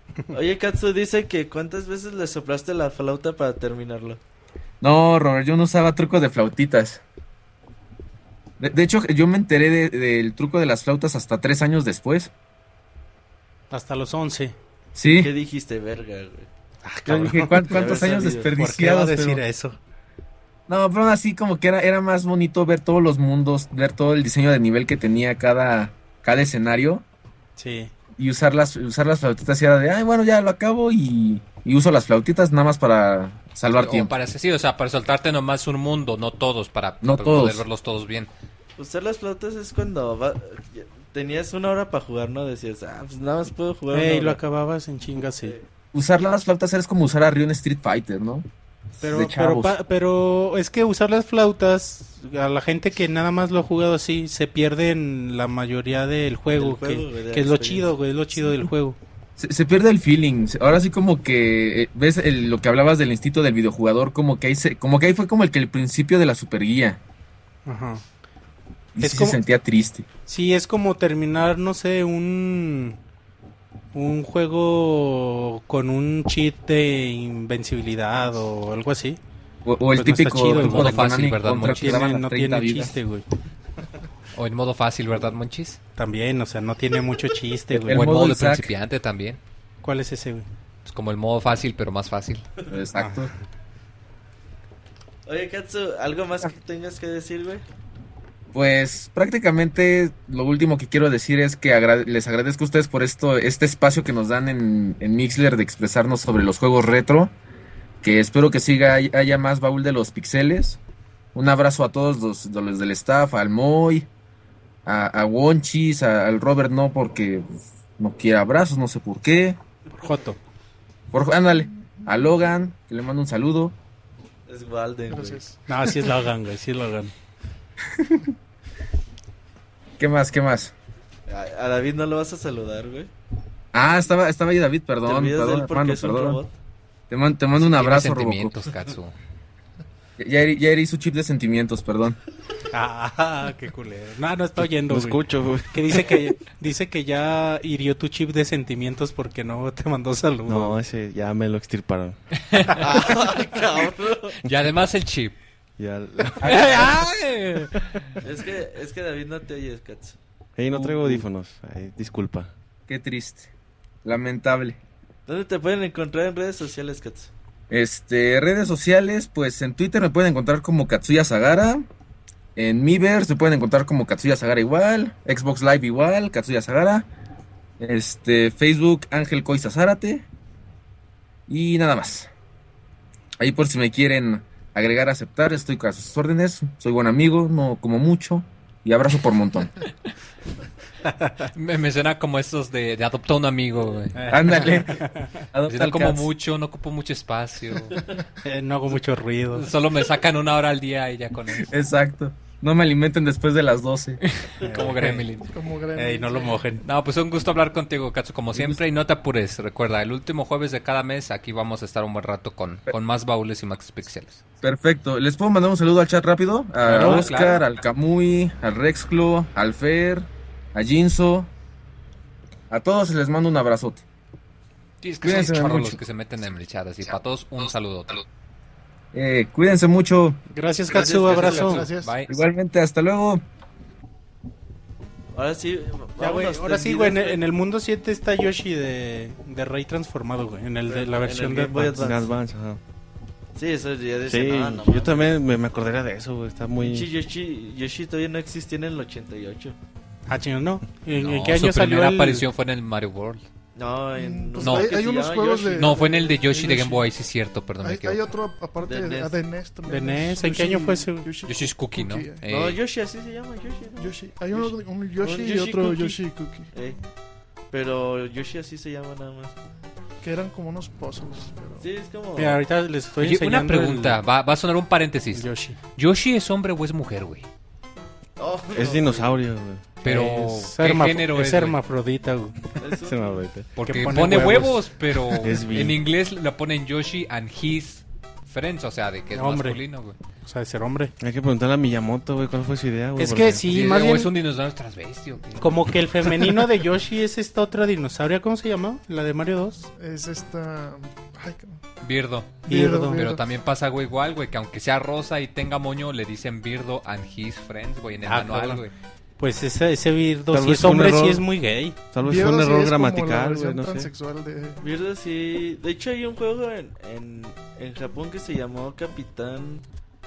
Oye, Katsu dice que ¿cuántas veces le soplaste la flauta para terminarlo? No, Robert, yo no usaba truco de flautitas. De, de hecho, yo me enteré de- del truco de las flautas hasta tres años después. Hasta los 11. Sí. ¿Qué dijiste, verga, güey? Ah, Yo cabrón. dije, ¿cuán- De ¿cuántos haber años sabido. ¿Por qué desperdiciados? decir pero- eso? No, pero aún así como que era, era más bonito ver todos los mundos, ver todo el diseño de nivel que tenía cada, cada escenario Sí. y usar las, usar las flautitas y era de, ay, bueno, ya lo acabo y, y uso las flautitas nada más para salvar O tiempo. para sí, o sea, para soltarte nomás un mundo, no todos, para, No para todos. poder verlos todos bien. Usar las flautas es cuando va- tenías una hora para jugar, ¿no? Decías, ah, pues nada más puedo jugar. Ey, lo acababas en chinga, sí. usar las flautas es como usar a Ryu en Street Fighter, ¿no? Pero, pero, pa- pero es que usar las flautas, a la gente que nada más lo ha jugado así, se pierde en la mayoría del juego, que, de es lo chido, güey, es lo chido del juego. Se, se pierde el feeling. Ahora sí como que eh, ves el- lo que hablabas del instinto del videojugador, como que ahí se- como que ahí fue como el que el principio de la superguía. Ajá. Y Es sí como- se sentía triste. Sí, es como terminar, no sé, un un juego con un cheat de invencibilidad o algo así. O, o el Pues no está típico chido, juego modo de fácil, Konami ¿verdad, contra Tiene- no 30 tiene chiste, güey. O en modo fácil, ¿verdad, Monchis? También, o sea, no tiene mucho chiste, güey. O en modo modo principiante también. ¿Cuál es ese, güey? Es como el modo fácil, pero más fácil. Exacto. Oye, Katsu, ¿algo más que tengas que decir, güey? Pues prácticamente lo último que quiero decir es que agra- les agradezco a ustedes por esto, este espacio que nos dan en, en Mixler de expresarnos sobre los juegos retro. Que espero que siga hay- haya más baúl de los pixeles. Un abrazo a todos los, los del staff, al Moy, a, a Wonchis, a- al Robert no porque pues, no quiere abrazos, no sé por qué. Por Joto. Por, ándale, a Logan, que le mando un saludo. Es Walden, güey. Gracias. No, sí es Logan, güey, sí es Logan. ¿Qué más? ¿Qué más? A, a David no lo vas a saludar, güey. Ah, estaba, estaba ahí David, Te perdón, de perdón, él porque hermano, es un perdón. robot. Te, man- te mando un abrazo, Robocop. sentimientos, Katsu. Ya, herí- ya herí su chip de sentimientos, perdón. Ah, qué culero. No, no está oyendo, Lo güey. escucho, güey. Que dice que dice que ya hirió tu chip de sentimientos porque no te mandó saludos. No, ese ya me lo extirparon. Ay, cabrón. Y además el chip. Ya... Ay. Es que, es que David no te oyes, Katsu. Ey, no traigo audífonos. Ay, disculpa. Qué triste. Lamentable. ¿Dónde te pueden encontrar en redes sociales, Katsu? Este, redes sociales, pues en Twitter me pueden encontrar como Katsuya Sagara. En Miiverse me pueden encontrar como Katsuya Sagara igual. Xbox Live igual, Katsuya Sagara. Este, Facebook Ángel Coisa Zárate. Y nada más. Ahí por si me quieren agregar aceptar, estoy a sus órdenes. Soy buen amigo, no como mucho. Y abrazo por montón. Me, me suena como estos de, de adopta un amigo, güey. Ándale. Adopta no como Cats. mucho, no ocupo mucho espacio. Eh, no hago mucho ruido. Solo me sacan una hora al día y ya con eso. Exacto. No me alimenten después de las 12. Como Gremlin. Como Gremlin. Ey, no lo mojen. No, pues un gusto hablar contigo, Katsu, como siempre, y no te apures. Recuerda, el último jueves de cada mes aquí vamos a estar un buen rato con, con más baúles y más pixeles. Perfecto. ¿Les puedo mandar un saludo al chat rápido? A Claro, Oscar, claro. al Camuy, al Rexclo, al Fer, a Jinso. A todos les mando un abrazote. Sí, es que son Cuídense mucho. los que se meten en el chat, así para todos un saludo. Eh, cuídense mucho. Gracias, Katsu. Abrazo. Gracias. Bye. Igualmente, hasta luego. Ahora sí, Ya, güey, ahora sí, güey, en, el- en el mundo 7 está Yoshi de, de Rey transformado, güey. En el de la versión de Advance. Advance. Advance, ajá. Sí, eso ya decía, Sí, no, no, yo mames. también me, me acordaría de eso, güey. Está muy... Yoshi, Yoshi todavía no existía en el 88. Ah, chingón, no. ¿En, en No, qué año su salió primera el- aparición fue en el Mario World. No, en Pues No. hay, que hay se unos juegos Yoshi. de... No, fue en el de Yoshi de Yoshi. Game Boy, sí es cierto, perdón, Hay, hay otro aparte De de, NES. de NES también. De NES, ¿en qué Yoshi- año fue ese? Yoshi, Yoshi's Cookie, ¿no? Cookie. Eh, No, Yoshi así se llama, Yoshi. ¿no? Yoshi. Hay uno, un Yoshi, y otro Cookie. Yoshi Cookie. Eh, Pero Yoshi así se llama nada más. Que eran como unos puzzles. Pero... Sí, es como... Mira, ahorita les estoy Oye, una enseñando pregunta, el- va, va a sonar un paréntesis. Yoshi. ¿Yoshi es hombre o es mujer, güey? Oh, Es no, dinosaurio, güey. Pero, es, ¿qué género es es, güey? hermafrodita, güey. güey, es ahorita. Porque que pone, pone huevos, huevos. pero en inglés le ponen Yoshi and his friends, o sea, de que es Hombre. masculino, güey. O sea, de ser hombre. Hay que preguntarle a Miyamoto, güey, cuál fue su idea, güey. Es que sí, Sí, más bien... es un dinosaurio transvesti, ¿o qué? Como que el femenino de Yoshi es esta otra dinosauria, ¿cómo se llama? La de Mario 2. Es esta... Ay. Birdo. Birdo. Birdo. Pero también pasa, güey, igual, güey, que aunque sea rosa y tenga moño, le dicen Birdo and his friends, güey, en el Ah, manual, güey. Pues ese, ese Birdo, Tal si vez es fue un hombre, sí error. es muy gay. Tal vez fue un sí error es como la gramatical, versión güey, no sé. transexual de... Birdo sí... De hecho hay un juego en, en, en Japón que se llamó Capitán...